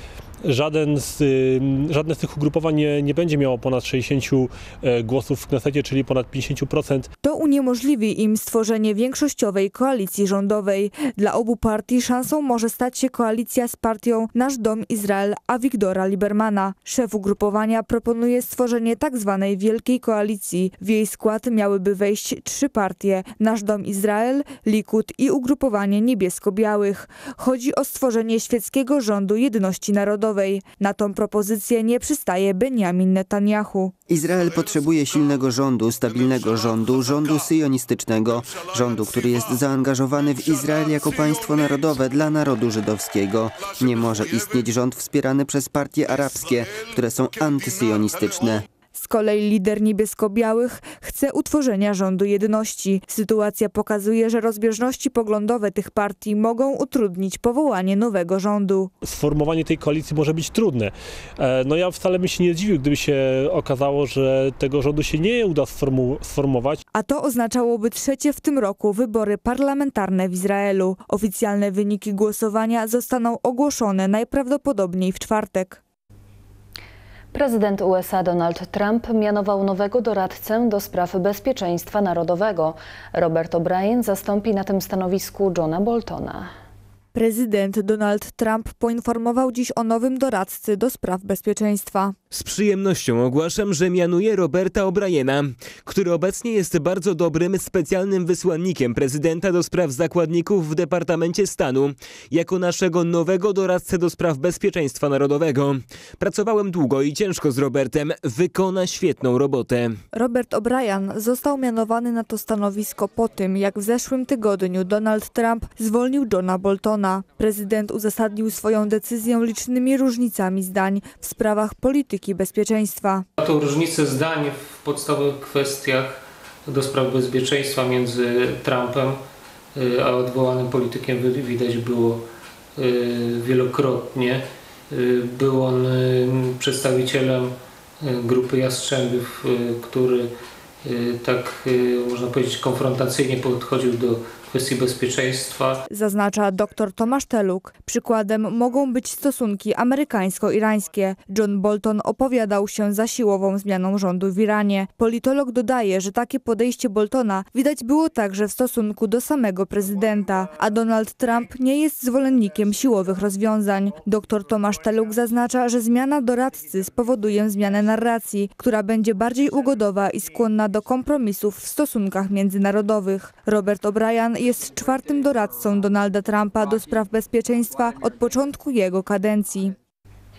żaden z, żadne z tych ugrupowań nie, nie będzie miało ponad 60 głosów w Knesecie, czyli ponad 50%. To uniemożliwi im stworzenie większościowej koalicji rządowej. Dla obu partii szansą może stać się koalicja z partią Nasz Dom Izrael Avigdora Libermana. Szef ugrupowania proponuje stworzenie. Tak Wielkiej Koalicji. W jej skład miałyby wejść trzy partie. Nasz Dom Izrael, Likud i ugrupowanie niebiesko-białych. Chodzi o stworzenie świeckiego rządu jedności narodowej. Na tą propozycję nie przystaje Benjamin Netanyahu. Izrael potrzebuje silnego rządu, stabilnego rządu, rządu syjonistycznego, rządu, który jest zaangażowany w Izrael jako państwo narodowe dla narodu żydowskiego. Nie może istnieć rząd wspierany przez partie arabskie, które są antysyjonistyczne. Z kolei lider niebiesko-białych chce utworzenia rządu jedności. Sytuacja pokazuje, że rozbieżności poglądowe tych partii mogą utrudnić powołanie nowego rządu. Sformowanie tej koalicji może być trudne. No ja wcale bym się nie dziwił, gdyby się okazało, że tego rządu się nie uda sformować. A to oznaczałoby trzecie w tym roku wybory parlamentarne w Izraelu. Oficjalne wyniki głosowania zostaną ogłoszone najprawdopodobniej w czwartek. Prezydent USA Donald Trump mianował nowego doradcę do spraw bezpieczeństwa narodowego. Robert O'Brien zastąpi na tym stanowisku Johna Boltona. Prezydent Donald Trump poinformował dziś o nowym doradcy do spraw bezpieczeństwa. Z przyjemnością ogłaszam, że mianuję Roberta O'Briena, który obecnie jest bardzo dobrym specjalnym wysłannikiem prezydenta do spraw zakładników w Departamencie Stanu, jako naszego nowego doradcę do spraw bezpieczeństwa narodowego. Pracowałem długo i ciężko z Robertem, wykona świetną robotę. Robert O'Brien został mianowany na to stanowisko po tym, jak w zeszłym tygodniu Donald Trump zwolnił Johna Boltona. Prezydent uzasadnił swoją decyzję licznymi różnicami zdań w sprawach polityki bezpieczeństwa. To różnice zdań w podstawowych kwestiach do spraw bezpieczeństwa między Trumpem a odwołanym politykiem widać było wielokrotnie. Był on przedstawicielem grupy Jastrzębiów, który tak można powiedzieć konfrontacyjnie podchodził do kwestii bezpieczeństwa. Zaznacza dr Tomasz Teluk. Przykładem mogą być stosunki amerykańsko-irańskie. John Bolton opowiadał się za siłową zmianą rządu w Iranie. Politolog dodaje, że takie podejście Boltona widać było także w stosunku do samego prezydenta, a Donald Trump nie jest zwolennikiem siłowych rozwiązań. Dr Tomasz Teluk zaznacza, że zmiana doradcy spowoduje zmianę narracji, która będzie bardziej ugodowa i skłonna do kompromisów w stosunkach międzynarodowych. Robert O'Brien jest czwartym doradcą Donalda Trumpa do spraw bezpieczeństwa od początku jego kadencji.